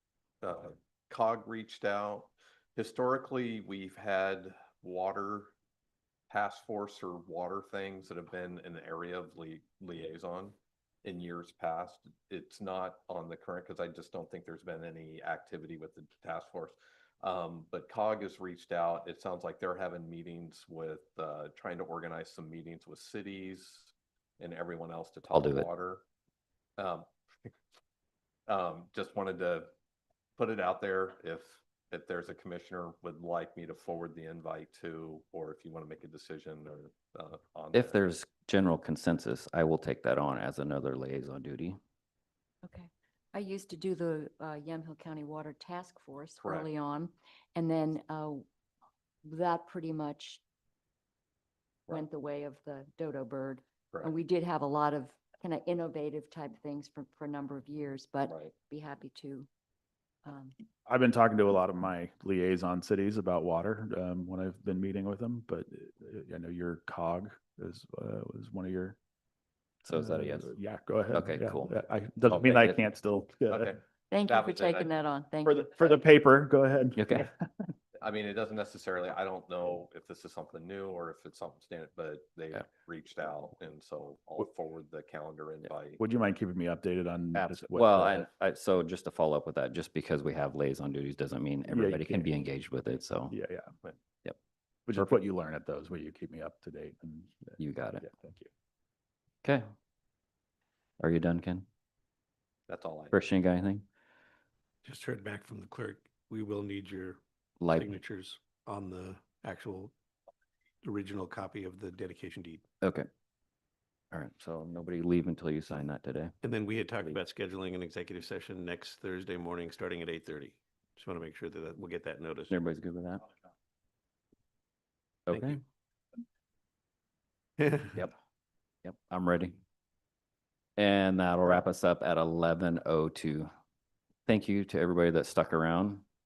uh, cog reached out. Historically, we've had water task force or water things that have been an area of li- liaison in years past. It's not on the current, because I just don't think there's been any activity with the task force. Um, but COG has reached out. It sounds like they're having meetings with, uh, trying to organize some meetings with cities and everyone else to I'll talk do it. water. Um, um, just wanted to put it out there if, if there's a commissioner would like me to forward the invite to, or if you want to make a decision or, uh, on. If there. there's general consensus, I will take that on as another liaison duty. Okay. I used to do the uh, Yamhill County Water Task Force Correct. early on. And then uh, that pretty much Right. went the way of the dodo bird. Correct. And we did have a lot of kind of innovative type things for, for a number of years, but Right. be happy to. um, I've been talking to a lot of my liaison cities about water um, when I've been meeting with them, but uh, I know your cog is uh, was one of your. So is that a uh, yes? Yeah, go ahead. Okay, Yeah, cool. yeah, I I'll doesn't mean take I it. can't still uh, Okay. Thank you That for was it. I- taking that on. Thank for you. the for the paper. Go ahead. Okay. I mean, it doesn't necessarily, I don't know if this is something new or if it's something standard, but they Yeah. reached out and so I'll W- forward the calendar invite. Would you mind keeping me updated on? Abs- just what Well, the- I, I, so just to follow up with that, just because we have liaison duties doesn't mean Yeah, you everybody can can't. be engaged with it. So Yeah, yeah. Right. Yep. Which is what you learn at those. Will you keep me up to date? And uh, you got yeah, it. thank you. Okay. Are you done, Ken? That's all I, Christian, you got anything? Just heard back from the clerk. We will need your Like, signatures on the actual original copy of the dedication deed. okay. All right. So nobody leave until you sign that today. And then we had talked Great. about scheduling an executive session next Thursday morning, starting at eight thirty. Just want to make sure that that- we'll get that notice. Everybody's good with that? Thank Okay. Yep. Yep. I'm ready. And that'll wrap us up at eleven oh two. Thank you to everybody that stuck around.